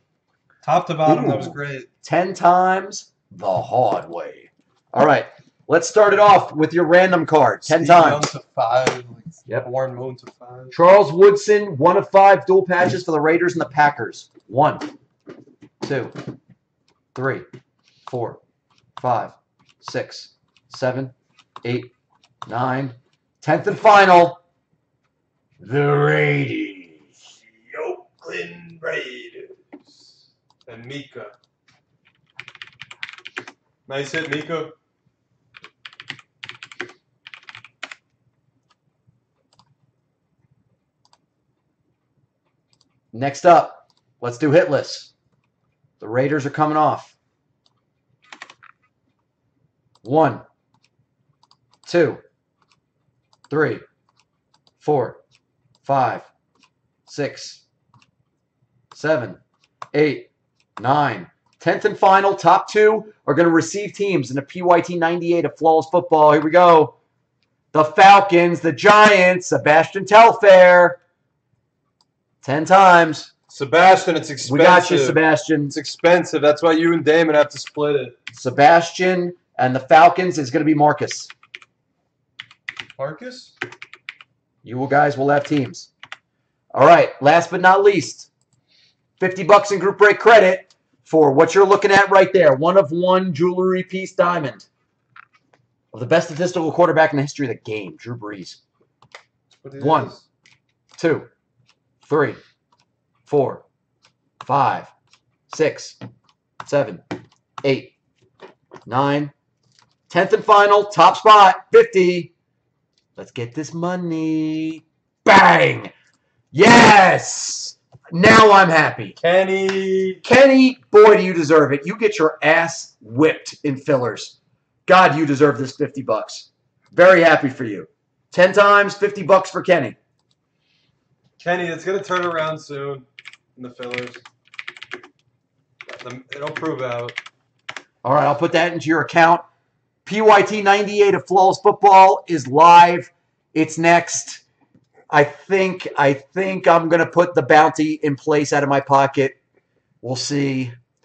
Top to bottom, that was great. Ten times the hard way. All right. Let's start it off with your random card. Ten Steve Young times. to five. Like Yep. Warren Moon to five. Charles Woodson, one of five dual patches for the Raiders and the Packers. One, two, three, four, five, six, seven, eight, nine. Tenth and final. The Raiders. The Oakland Raiders. And Mika. Nice hit, Mika. Next up, let's do hitless. The Raiders are coming off. One, two, three, four, five, six, seven, eight, nine. Tenth and final, top two are going to receive teams in a PYT 98 of Flawless Football. Here we go. The Falcons, the Giants, Sebastian Telfair. Ten times. Sebastian, it's expensive. We got you, Sebastian. It's expensive. That's why you and Damon have to split it. Sebastian and the Falcons is going to be Marcus. Marcus? You guys will have teams. All right. Last but not least, 50 bucks in group break credit for what you're looking at right there. One of one jewelry piece diamond of the best statistical quarterback in the history of the game, Drew Brees. That's what it One. is. two, three, four, five, six, seven, eight, nine, tenth and final, top spot, 50. Let's get this money. Bang! Yes! Now I'm happy. Kenny. Kenny, boy, do you deserve it. You get your ass whipped in fillers. God, you deserve this 50 bucks. Very happy for you. 10 times, 50 bucks for Kenny. Kenny, it's gonna turn around soon in the fillers. Um, it'll prove out. All right, I'll put that into your account. PYT 98 of Flawless Football is live. It's next. I think I think I'm gonna put the bounty in place out of my pocket. We'll see.